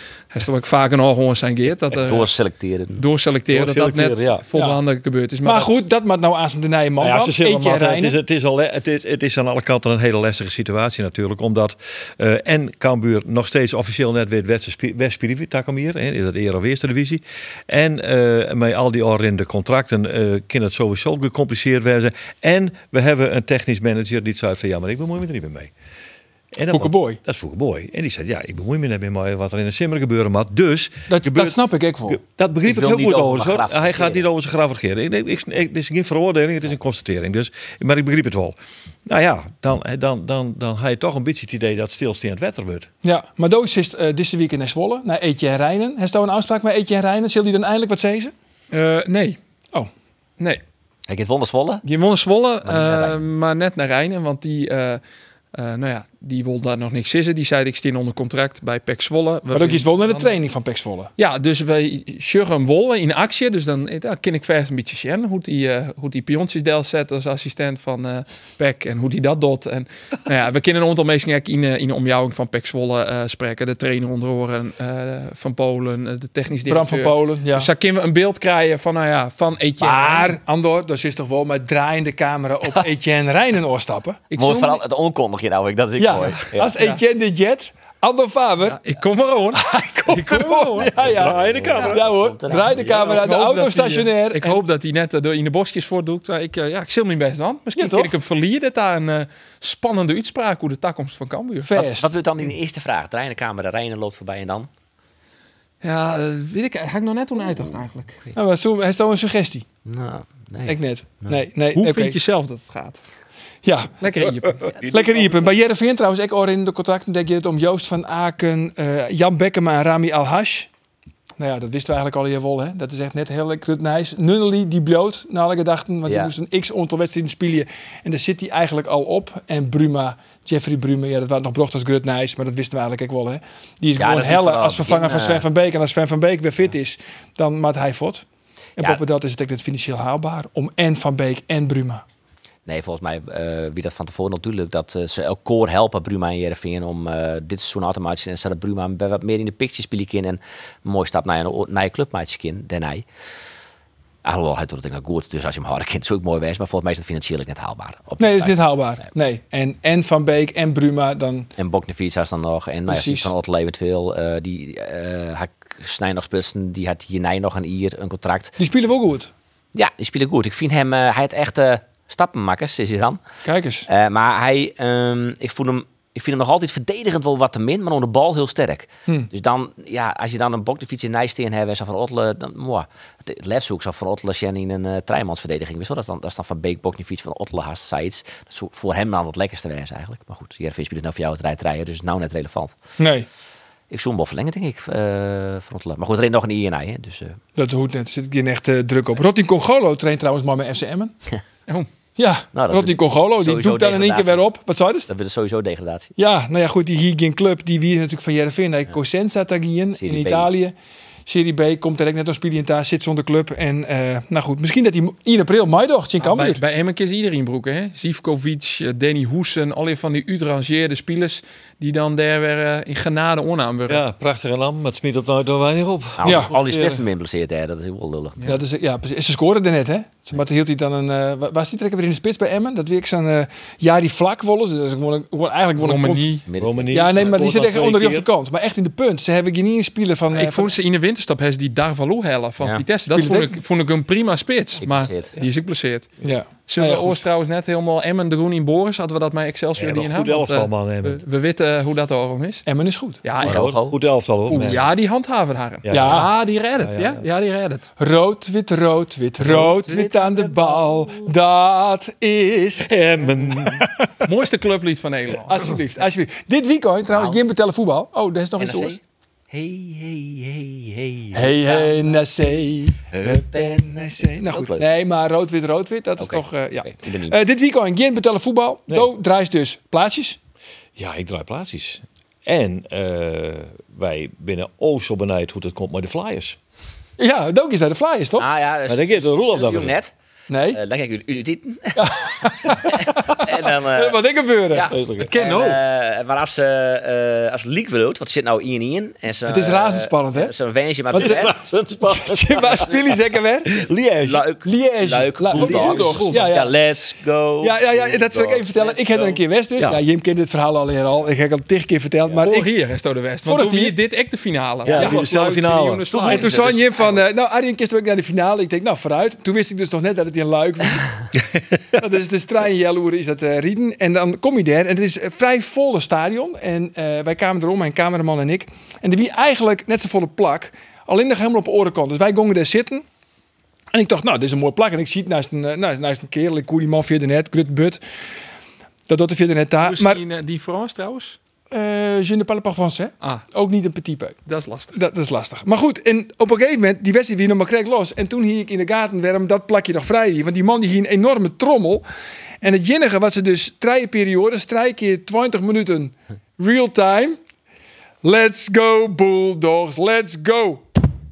Hij is toch ook vaak een gewoon zijn geert. Dat Eh, er Doorselecteren. doorselecteren, dat dat net Doorselecteren, ja. voldoende gebeurd is. Maar, dat- goed, dat maakt nou aan de Nijman. Nou Ja, ja, ze zullen Eet je maar- het, is, Rijnen. het, is al, het, is, het is aan alle kanten een hele lastige situatie natuurlijk. Omdat eh, en Cambuur nog steeds officieel net weer West-Spirivi, Takamir, in de Eero Eerste Divisie. En eh, met al die orrende contracten eh kan het sowieso gecompliceerd worden. En we hebben een technisch manager die zei van ja, maar ik bemoei me er niet meer mee. En dat- Foukeboy. Dat is Foukeboy. En die zei, ja, ik bemoei me net meer mee wat er in de simmer gebeuren mag. Dus Dat, gebeurt- dat snap ik ook wel. dat begreep Ik ik wil heel niet goed over overigens. mijn hoor. graf Hij gaat niet regeren. over zijn graf regeren. Ik, ik, ik, het is geen veroordeling, het is een constatering. Dus, maar ik begreep het wel. Nou ja, dan, dan, dan, dan had je toch een beetje het idee dat stilstaand wetter wordt. Ja, maar Doos is eh deze week in Zwolle naar Eetje en Rijnen. Heeft daar een afspraak met Eetje en Rijnen? Zal die dan eindelijk wat zeggen? Eh, nee. Oh. Nee. Hij gaat wonder Zwolle. Die wonnen Zwolle, Maar niet naar eh, Rijn. maar net naar Rijnen. Want die, eh, eh, nou ja, die wilde daar nog niks zitten. Die zei ik steen onder contract bij PEC Zwolle. Maar ook iets wel naar de training van Pek Zwolle. Ja, dus wij sjuggen hem wol in actie. Dus dan eh, daar kan ik vers een beetje zien hoe die, eh, hoe die piontjes deel zet als assistent van eh Peck en hoe die dat doet. En nou ja, we kennen een aantal mensen ook in, eh, in de omjouwing van Peck Zwolle eh, spreken. De trainer onder oren eh, van Polen, eh, de technisch Bram directeur. van Polen, ja. Dus daar kunnen we een beeld krijgen van, nou ja, van Etienne. Maar, Andor, dat is toch wel met draaiende camera op Etienne Rijnen oorstappen. ik, Mooi zoom- vooral het onkondig je nou, ik, dat is ik Ja, mooi. Ja. als Etienne de Jet, Andor Faber. ik kom maar gewoon. ik kom ja, ja. Draai de camera. Ja hoor, draai de camera, de Ik hoop auto dat hij, eh, stationair. Ik En- hoop dat hij net eh, door in de bosjes voordoet. Maar Ik, eh, ja, ik zil mijn best dan. Misschien Ja, kan toch? ik hem verlieren. Dat daar een eh, spannende uitspraak hoe de toekomst van Cambuur. Vast. Wat wordt dan in de eerste vraag? Draai de camera, Reiner loopt voorbij en dan? Ja, eh, weet ik, ga ik nog net toen uitdacht eigenlijk. Nou, maar zo, hij is toch een suggestie. Nou, nee. Ik net. Nee, nee. Hoe oké. vind je zelf dat het gaat? Ja, Lekker in je. lekker iepen. Bij Jereveen trouwens, ik hoor in de contracten denk je het om Joost van Aken, eh, Jan Bekkema en Rami Alhash. Nou ja, dat wisten we eigenlijk al hier wel, hè. Dat is echt net heel lekker nice. Nunnely, die bloot, naar alle gedachten, want die Ja. moest een x aantal wedstrijden spelen. En daar zit hij eigenlijk al op. En Bruma, Jeffrey Bruma, ja, dat waren nog brochters Grut Nijs, maar dat wisten we eigenlijk ook wel, hè. Die is Ja, gewoon dat is helle vanaf als het vervanger van begin, Sven eh, van Beek. En als Sven van Beek weer fit is, dan maakt hij fort. En Ja. boven dat is het ook net financieel haalbaar om en Van Beek en Bruma. Nee, volgens mij, eh, wie dat van tevoren natuurlijk, dat eh, ze elk koor helpen, Bruma en Jereveen, om eh, dit seizoen uit te maken. En zodat Bruma bij wat meer in de picture spelen kan en een mooie stap naar een, o- naar je clubmaatje kan, daarna. Alhoewel, hij doet Ah, het ook goed, dus als je hem harder kent, is het ook mooi wijs. Maar volgens mij is het financieel ook net haalbaar. Op dit Nee, dat is stadium. niet haalbaar. Nee. En, en Van Beek en Bruma dan. En Boknevica is dan nog. En nou ja, Precies. van Otley eventueel. eh die eh had Snij nog spitsen. Die had Jenij nog een Ier, een contract. Die spelen wel goed. Ja, die spelen goed. Ik vind hem, eh, hij heeft echt eh, stappenmakkers, is hij dan. Kijk eens. Eh, maar hij, ehm, ik, voel hem, ik vind hem nog altijd verdedigend wel wat te min, maar onder de bal heel sterk. Dus dan, ja, als je dan een Boknevica en Nijsteen hebt en zo van Otle, dan, moi, het- het lefzoek zou van Otle zijn in een eh Trijmansverdediging. Weet je wel, dat, dan, dat is dan van Beek, Boknevica, van Otle, Haast, Sites. Dat is voor hem dan het lekkerste wijs eigenlijk. Maar goed, Jervis speelt nou voor jou het rijtrijden, dus nou net relevant. Nee, Ik zoom wel verlengen, denk ik, eh van Ottela. Maar goed, er is nog een INI, hè. Dus, eh, dat hoeft net. Daar zit ik hier echt eh, druk op. Rotin Congolo traint trouwens maar met FC Emmen. Oh. Ja, Nou, dat Rotin doet- Congolo. Die sowieso doet dan in één keer weer degradatie. op. Wat zei je? dus- dat is sowieso degradatie. Ja, nou ja, goed. Die Higien Club, die wie natuurlijk van Jereveen naar Cosenza Tagien in Serie B. Italië. Serie B komt direct net als Spilienta, zit zonder club. En eh, nou goed, misschien dat hij in april maaidag in bij, Ah, Cambuur. bij Emmen is iedereen broeken. Hè? Zivkovic, eh, Danny Hoesen, alle van die uitrangeerde spelers die dan daar weer eh, in genade onaam worden. Ja, Ah, prachtige lam, maar het smiet op nooit door weinig op. Nou, Ja. al die spitsen zijn blesseerd, hè. Dat is heel wel lullig. Ja, dat is, ja precies. Ze scoorden er net, hè? Maar toen hield hij dan een. eh, wa- waar zit er ook weer in de spits bij Emmen? Dat weet ik zo'n. eh, ja, die vlak wollen ze. Dus ik word, ik word eigenlijk word ik Romani. Midden- Romani, Ja, nee, maar die scoort zit dan echt twee onder die op de keer. kant. Maar echt in de punt. Ze hebben hier niet in spelen van. eh, ik vond ze in de winterstap hebben ze die Darvalo hellen van Ja. Vitesse. Dat Speelt vond ook. ik, vond ik een prima spits. Ik maar blesseerd. die is ook blesseerd. van- ja. Zullen Nou we ja, goed. Oost trouwens net helemaal Emmen, de Groen in Boris? Hadden we dat met Excelsior Ja, die maar in goed hebben? Want, elftal, eh, man, Emmen. We, we weten eh, hoe dat daarom is. Emmen is goed. Ja, echt. Rogo. Goed elftal, hoor. Oeh, mensen. ja, die handhaven haar. Ja, Ja, ja. die redt het. Ja, ja, die redt het. Rood, wit, rood, wit, rood, wit aan de bal. Dat is. Emmen. Mooiste clublied van Nederland. Alsjeblieft, alsjeblieft. Dit weekend trouwens, Jim vertellen voetbal. Oh, daar is nog iets NRC? hoors. Hey, hey, hey, hey. Hey, hey, NAC. Hup, NAC. Nou Ook goed, leuk. nee, maar rood, wit, rood, wit, dat is Oké. toch... eh, ja. Oké, ik ben niet. Eh, dit weekend, Jim betalen voetbal. Do draait dus plaatsjes. Ja, ik draai plaatsjes. En eh, wij binnen o zo benijd hoe dat komt met de Flyers. Ja, Dook is daar de flyers, toch? Ah ja, Maar dan geeft de Roelof dat weer. net. nee. Eh, dan kijk ik jullie dit. en dan... eh, Eh, Wat ik gebeuren. ja. Vreselijk, hè? Ken En, eh, maar als, eh eh als Leek wilt, wat zit nou in in? En zo, Het is eh, razendspannend, hè? Zo'n wensje, maar Wat is het is Ja, dat is spannend. Jim, waar speel je zeker weer? Liège. Luik. Liège. Luik. Luik. Bulldogs. Bulldogs, ja, ja. let's go. Ja, ja, ja, dat zal ik even vertellen. Ik heb er een keer West dus. Ja, Ja. Jim kent dit verhaal al hier al. Ik heb het al tig keer verteld. Maar Vorig ik, Ah, Oh, hier, Resto de West. Want Vorig toen hier- hier dit echt de finale. Ja, die was dezelfde leuk, finale. Jongens, Toen maar- en toen dus zei Jim van, eh, nou Arjen kist ook naar de finale. Ik denk, nou vooruit. Toen wist ik dus nog net dat het in Luik was. dat is de Strainjeloeren is dat eh, Rieden. En dan kom je daar en het is een vrij volle stadion. En eh, wij kwamen erom, mijn cameraman en ik. En er wie eigenlijk net zo volle plak. Alleen nog helemaal op de orenkant. Dus wij gingen daar zitten. En ik dacht, nou, dit is een mooi plak. En ik zie het naast een, eh, naast, naast een kerel. Ik koer die man via de net, grut but. Dat doet de via de net daar. Toen Maar zien, eh, die France trouwens. eh je ne parle pas français. Ah, Ook niet een petit peu. dat is lastig. Dat, dat is lastig. Maar goed, en op een gegeven moment, die wedstrijd weer nog maar kreeg los. En toen hing ik in de gaten waarom dat plakje nog vrij hier. Want die man die hier een enorme trommel. En het jinnige wat ze dus drie periodes, drie keer 20 minuten real time. Let's go Bulldogs, let's go.